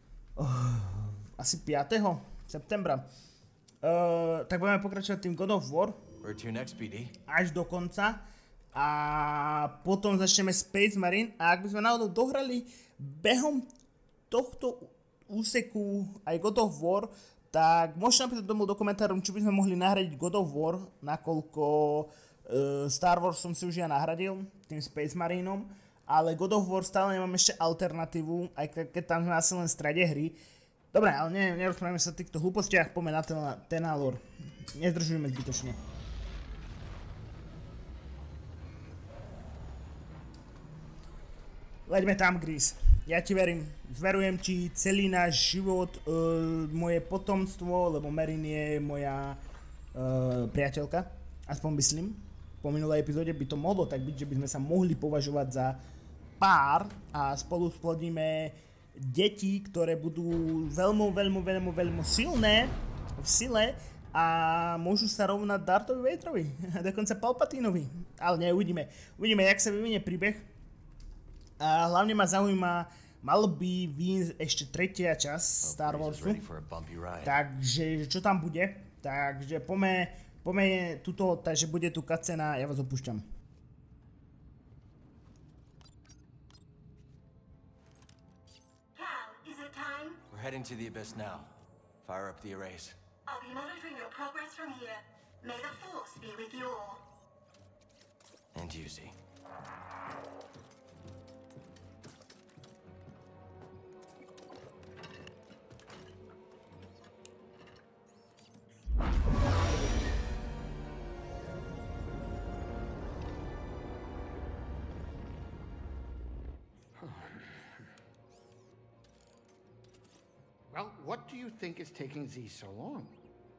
Uh, asi 5. septembra. Uh, tak budeme pokračovať tým God of War až do konca a potom začneme Space Marine a ak by sme náhodou dohrali behom tohto úseku aj God of War, tak môžete napísať domov do či by sme mohli nahradiť God of War, nakoľko uh, Star Wars som si už ja nahradil tým Space Marineom, ale God of War stále nemám ešte alternatívu, aj ke- keď tam sme asi len v strade hry. Dobre, ale ne, nerozprávame sa o týchto hlúpostiach, poďme na ten, Tenalor. Nezdržujeme zbytočne. Leďme tam, Gris. Ja ti verím. Zverujem ti celý náš život, uh, moje potomstvo, lebo Merin je moja uh, priateľka. Aspoň myslím. Po minulej epizóde by to mohlo tak byť, že by sme sa mohli považovať za pár a spolu splodíme deti, ktoré budú veľmi, veľmi, veľmi, veľmi silné v sile a môžu sa rovnať Dartovi Vaderovi, dokonca Palpatinovi. Ale nie, uvidíme. Uvidíme, jak sa vyvinie príbeh. A hlavne ma zaujíma, mal by výjsť ešte tretia časť oh, Star Warsu, takže čo tam bude, takže pome, pome tuto, takže bude tu kacena, ja vás opúšťam. Heading to the abyss now. Fire up the arrays. I'll be monitoring your progress from here. May the force be with you all. And you, Z. Well, what do you think is taking Z so long?